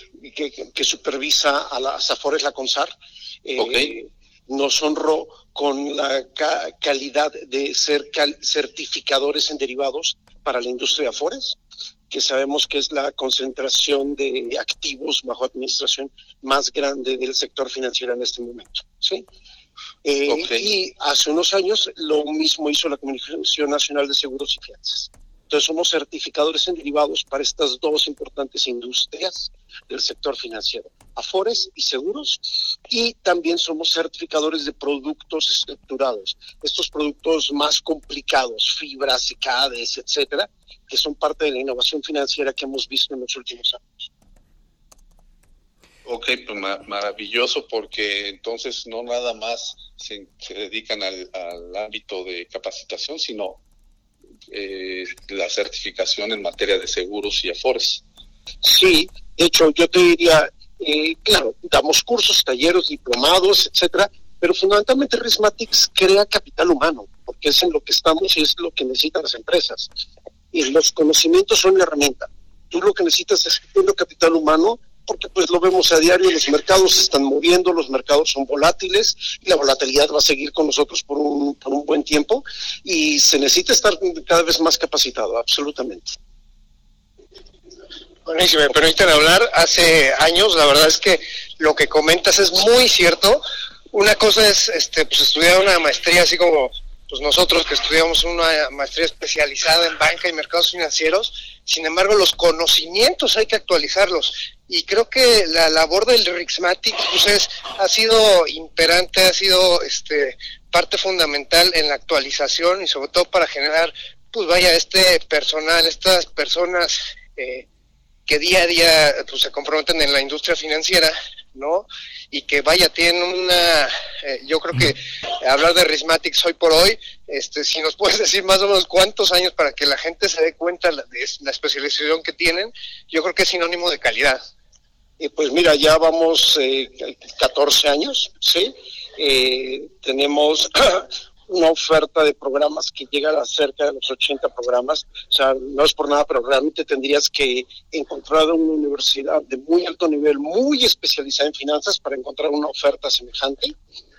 que, que- supervisa a las AFORES, la CONSAR, eh, Ok. Nos honró con la ca- calidad de ser cal- certificadores en derivados para la industria de AFORES, que sabemos que es la concentración de activos bajo administración más grande del sector financiero en este momento. ¿sí? Eh, Ok. Y hace unos años lo mismo hizo la Comisión Nacional de Seguros y Fianzas. Entonces somos certificadores en derivados para estas dos importantes industrias del sector financiero, Afores y seguros, y también somos certificadores de productos estructurados, estos productos más complicados, fibras, CADES, etcétera, que son parte de la innovación financiera que hemos visto en los últimos años. Ok, pues ma- maravilloso porque entonces no nada más se, se dedican al, al ámbito de capacitación, sino eh, la certificación en materia de seguros y afores. Sí, de hecho, yo te diría, eh, claro, damos cursos, talleres, diplomados, etcétera, pero fundamentalmente Rismatics crea capital humano, porque es en lo que estamos y es lo que necesitan las empresas. Y los conocimientos son la herramienta. Tú lo que necesitas es un capital humano, porque pues lo vemos a diario, los mercados se están moviendo, los mercados son volátiles y la volatilidad va a seguir con nosotros por un, por un buen tiempo y se necesita estar cada vez más capacitado, absolutamente. Bueno, y si me permiten hablar, hace años, la verdad es que lo que comentas es muy cierto. Una cosa es este, pues, estudiar una maestría, así como pues nosotros que estudiamos una maestría especializada en banca y mercados financieros. Sin embargo, los conocimientos hay que actualizarlos. Y creo que la labor del Rixmatic pues es, ha sido imperante, ha sido este parte fundamental en la actualización y sobre todo para generar, pues vaya, este personal, estas personas eh, que día a día pues, se comprometen en la industria financiera, ¿no? Y que vaya, tienen una, eh, yo creo que hablar de Rismatics hoy por hoy, este, si nos puedes decir más o menos cuántos años para que la gente se dé cuenta de la especialización que tienen, yo creo que es sinónimo de calidad. Pues mira, ya vamos eh, 14 años, ¿sí? Eh, tenemos una oferta de programas que llega a cerca de los 80 programas. O sea, no es por nada, pero realmente tendrías que encontrar una universidad de muy alto nivel, muy especializada en finanzas para encontrar una oferta semejante.